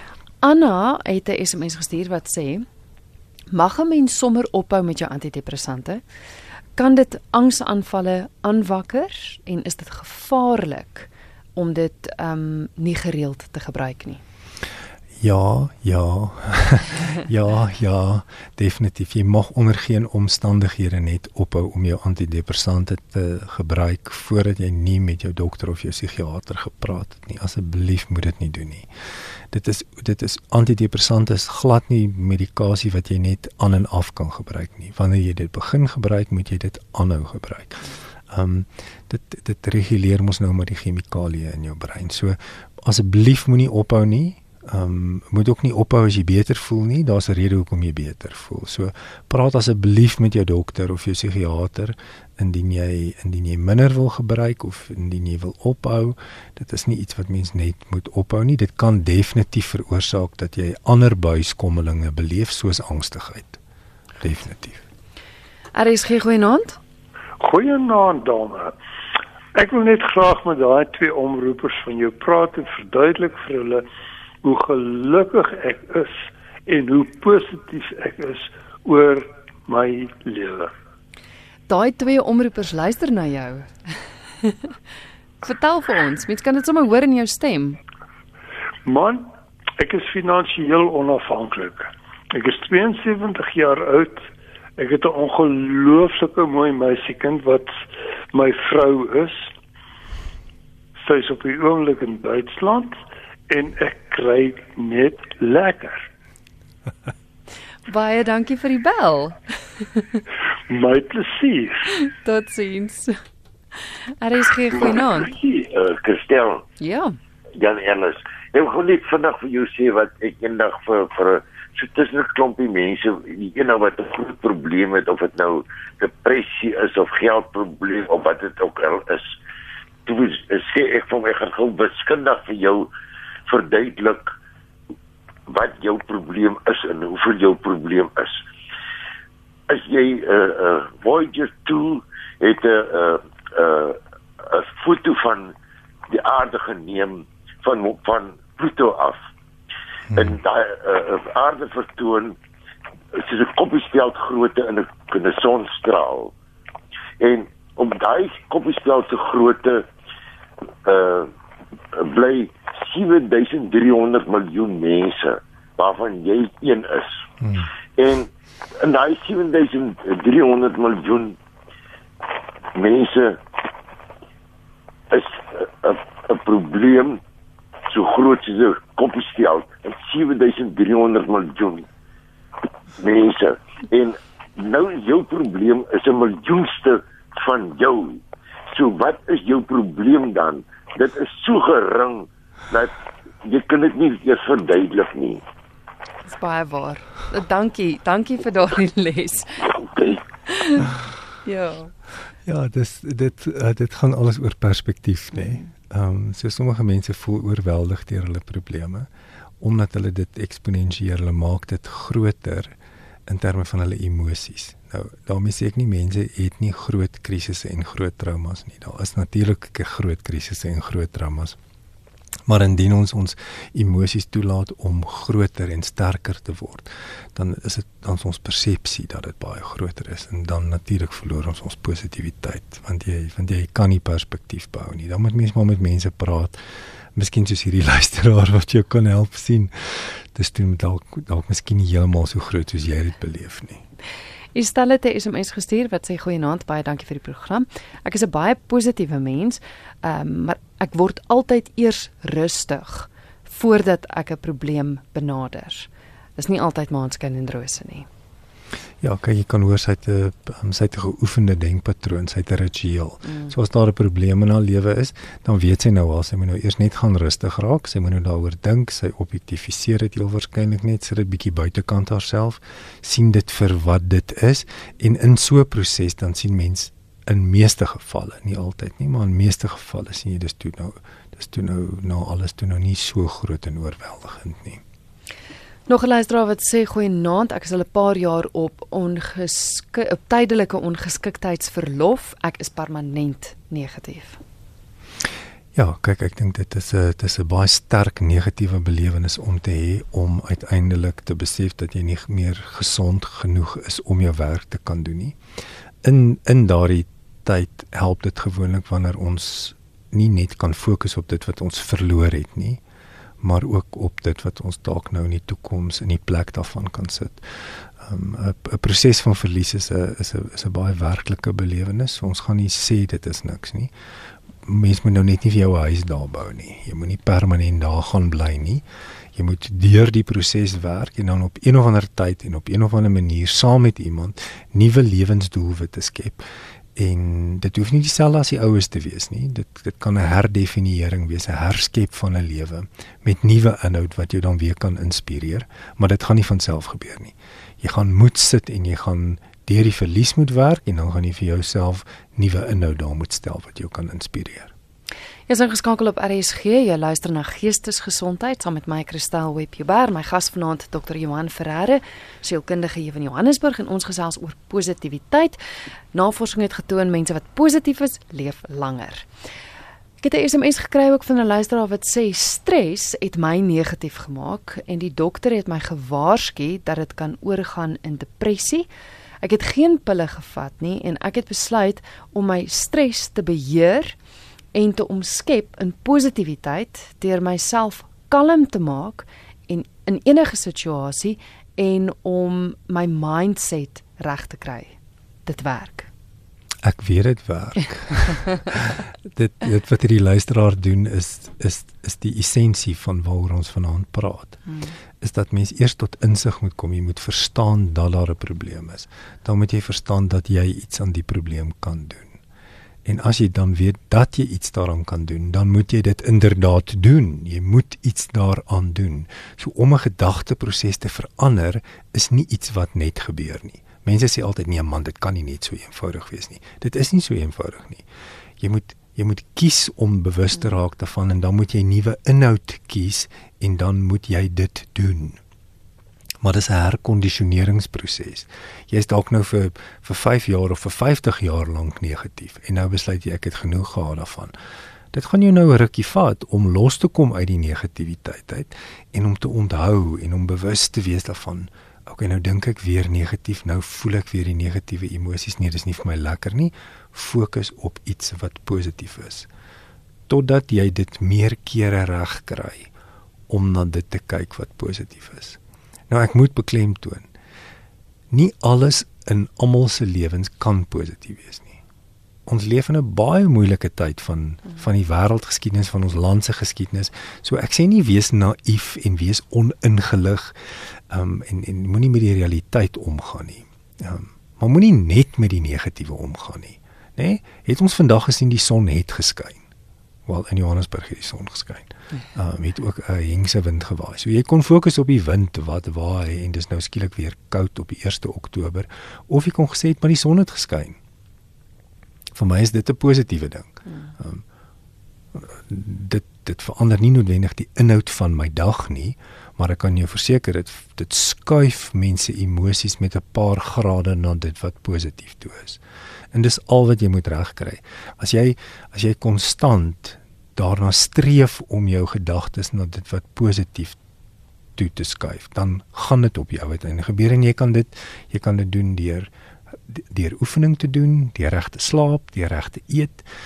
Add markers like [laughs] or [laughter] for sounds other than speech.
Anna het 'n SMS gestuur wat sê mag 'n mens sommer ophou met jou antidepressante kan dit angsaanvalle aanwakker en is dit gevaarlik om dit ehm um, nie gereeld te gebruik nie. Ja, ja. [laughs] ja, ja, definitief. Jy mag onder geen omstandighede net ophou om jou antidepressante te gebruik voordat jy nie met jou dokter of jou psigiater gepraat het nie. Asseblief moet dit nie doen nie. Dit is dit is antidepressante is glad nie medikasie wat jy net aan en af kan gebruik nie. Wanneer jy dit begin gebruik, moet jy dit aanhou gebruik. Ehm um, dit dit reguleer mos nou maar die chemikalieë in jou brein. So asseblief moenie ophou nie ehm um, moet ook nie ophou as jy beter voel nie. Daar's 'n rede hoekom jy beter voel. So praat asseblief met jou dokter of jou psigiater indien jy indien jy minder wil gebruik of indien jy wil ophou. Dit is nie iets wat mens net moet ophou nie. Dit kan definitief veroorsaak dat jy ander buiskommelinge beleef soos angstigheid. Definitief. Aries gee goeienaand. Goeienaand dame. Ek wil net graag met daai twee omroepers van jou praat en verduidelik vir hulle hoe gelukkig ek is en hoe positief ek is oor my lewe. Daai twee omroepers luister na jou. [laughs] Vertel vir ons, mens kan dit sommer hoor in jou stem. Man, ek is finansiëel onafhanklik. Ek is 72 jaar oud. Ek het 'n ongelooflike mooi meisiekind wat my vrou is. Sy is op die oomblik in Duitsland en ek kry net lekker. [laughs] Baie dankie vir die bel. [laughs] My plesier. Totsiens. Er is geen goeienaand. Uh, Christel. Ja. Jan Ernest. Ek wil net vandag vir jou sê wat ek eendag vir vir so tussen 'n klompie mense, die een wat 'n groot probleem het of dit nou depressie is of geldprobleem of wat dit ook al is. Toe sê ek vir my gaan gou wiskundig vir jou verduidelik wat jou probleem is en hoeveel jou probleem is. As jy 'n uh, uh, Voyager 2 het 'n uh, uh, 'n foto van die aarde geneem van van Pluto af. Hmm. En daai uh, aarde vertoon soos 'n koppiespeld grootte in 'n in 'n sonstraal. En om daai koppiespeld se grootte uh bly 7300 miljoen mense waarvan jy een is. Hmm. En in daai 7300 miljoen mense is 'n probleem so groot soos 'n koppiestel en 7300 miljoen mense. En nou jou probleem is 'n miljoenste van jou. So wat is jou probleem dan? Dit is so gering dat jy kan dit nie eers verduidelik nie. Dis baie waar. Dankie, dankie vir daardie [laughs] les. Okay. [laughs] ja. Ja, dis dit uh, dit gaan alles oor perspektief, nê. Nee. Ehm um, so sommige mense voel oorweldig deur hulle probleme omdat hulle dit eksponensieel hulle maak dit groter in terme van hulle emosies. Nou, daarmee sê ek nie mense het nie groot krisisse en groot traumas nie. Daar is natuurlik groot krisisse en groot traumas. Maar indien ons ons emosies toelaat om groter en sterker te word, dan is dit dan ons persepsie dat dit baie groter is en dan natuurlik verloor ons ons positiwiteit want jy want jy kan nie perspektief bou nie. Dan moet mens maar met mense praat. Miskien soos hierdie [laughs] luisteraar wat jou kan help sien. Dis doen dalk dalk miskien nie heeltemal so groot soos jy dit beleef nie. Stel dit 'n SMS gestuur wat sê goeienaand, baie dankie vir die program. Ek is 'n baie positiewe mens, um, maar ek word altyd eers rustig voordat ek 'n probleem benader. Dis nie altyd maanskyn en rose nie. Ja, kyk jy kan hoor sy het 'n um, sy het 'n geoefende denkpatroon, sy het 'n ritueel. Mm. So as daar 'n probleem in haar lewe is, dan weet sy nou al sy moet nou eers net gaan rustig raak, sy moet nou daaroor dink, sy objektifiseer dit heel waarskynlik net, sy dit bietjie buitekant haarself, sien dit vir wat dit is en in so 'n proses dan sien mens in meeste gevalle, nie altyd nie, maar in meeste gevalle sien jy dis toe nou dis toe nou nou alles toe nou nie so groot en oorweldigend nie. Nog 'n luisteraar wat sê goeienaand, ek is al 'n paar jaar op ongeskik tydelike ongeskiktheidsverlof. Ek is permanent negatief. Ja, kyk ek dink dit is 'n dit is 'n baie sterk negatiewe belewenis om te hê om uiteindelik te besef dat jy nie meer gesond genoeg is om jou werk te kan doen nie. In in daardie tyd help dit gewoonlik wanneer ons nie net kan fokus op dit wat ons verloor het nie, maar ook op dit wat ons dalk nou in die toekoms in die plek daarvan kan sit. 'n um, 'n proses van verlies is 'n is 'n is 'n baie werklike belewenis. Ons gaan nie sê dit is niks nie. Mens moet nou net nie vir jou 'n huis daar bou nie. Jy moet nie permanent daar gaan bly nie. Jy moet deur die proses werk en dan op een of ander tyd en op een of ander manier saam met iemand nuwe lewensdoelwitte skep en dit hoef nie dieselfde as die oues te wees nie. Dit dit kan 'n herdefiniering wees 'n herskep van 'n lewe met nuwe inhoud wat jou dan weer kan inspireer maar dit gaan nie van self gebeur nie. Jy gaan moet sit en jy gaan deur die verlies moet werk en dan gaan jy vir jouself nuwe inhoud daar moet stel wat jou kan inspireer Jy is ingeskakel op RSG. Jy luister na Geestesgesondheid saam met my Christel Webber. My gas vanaand Dr. Johan Ferreira, sielkundige hier van Johannesburg en ons gesels oor positiwiteit. Navorsing het getoon mense wat positief is, leef langer. Ek het 'n SMS gekry ook van 'n luisteraar wat sê stres het my negatief gemaak en die dokter het my gewaarsku dat dit kan oorgaan in depressie. Ek het geen pille gevat nie en ek het besluit om my stres te beheer en te omskep in positiwiteit deur myself kalm te maak en in enige situasie en om my mindset reg te kry. Dit werk. Ek weet dit werk. [laughs] dit dit wat hierdie luisteraar doen is is is die essensie van waaroor ons vanaand praat. Hmm. Is dat mens eers tot insig moet kom, jy moet verstaan dat daar 'n probleem is. Dan moet jy verstaan dat jy iets aan die probleem kan doen. En as jy dan weet dat jy iets daaraan kan doen, dan moet jy dit inderdaad doen. Jy moet iets daaraan doen. So om 'n gedagteproses te verander is nie iets wat net gebeur nie. Mense sê altyd nee man, dit kan nie net so eenvoudig wees nie. Dit is nie so eenvoudig nie. Jy moet jy moet kies om bewus te raak daarvan en dan moet jy nuwe inhoud kies en dan moet jy dit doen maar dis 'n herkondisioneringsproses. Jy is dalk nou vir vir 5 jaar of vir 50 jaar lank negatief en nou besluit jy ek het genoeg gehad daarvan. Dit gaan jou nou 'n rukkie vat om los te kom uit die negativiteit uit en om te onthou en om bewus te wees daarvan. Okay, nou dink ek weer negatief, nou voel ek weer die negatiewe emosies. Nee, dis nie vir my lekker nie. Fokus op iets wat positief is. Totdat jy dit meer kere reg kry om na dit te kyk wat positief is. Nou ek moet beklemtoon. Nie alles in almal se lewens kan positief wees nie. Ons leef in 'n baie moeilike tyd van van die wêreldgeskiedenis van ons land se geskiedenis. So ek sê nie wees naïef en wees oningelig um en en moenie met die realiteit omgaan nie. Um maar moenie net met die negatiewe omgaan nie. Nê? Nee? Het ons vandag gesien die son het geskyn. Wel in Johannesburg het die son geskyn uh, met ook 'n uh, hengse wind gewaai. So jy kon fokus op die wind wat waai en dis nou skielik weer koud op die 1 Oktober of jy kon gesê het maar die son het geskyn. Vir my is dit 'n positiewe ding. Um, dit dit verander nie noodwendig die inhoud van my dag nie, maar ek kan jou verseker dit dit skuif mense emosies met 'n paar grade na dit wat positief toe is. En dis al wat jy moet regkry. As jy as jy konstant daarna streef om jou gedagtes na dit wat positief toe te skuif, dan gaan dit op jou uiteindelik gebeur en jy kan dit jy kan dit doen deur deur oefening te doen, deur reg te slaap, deur reg te eet,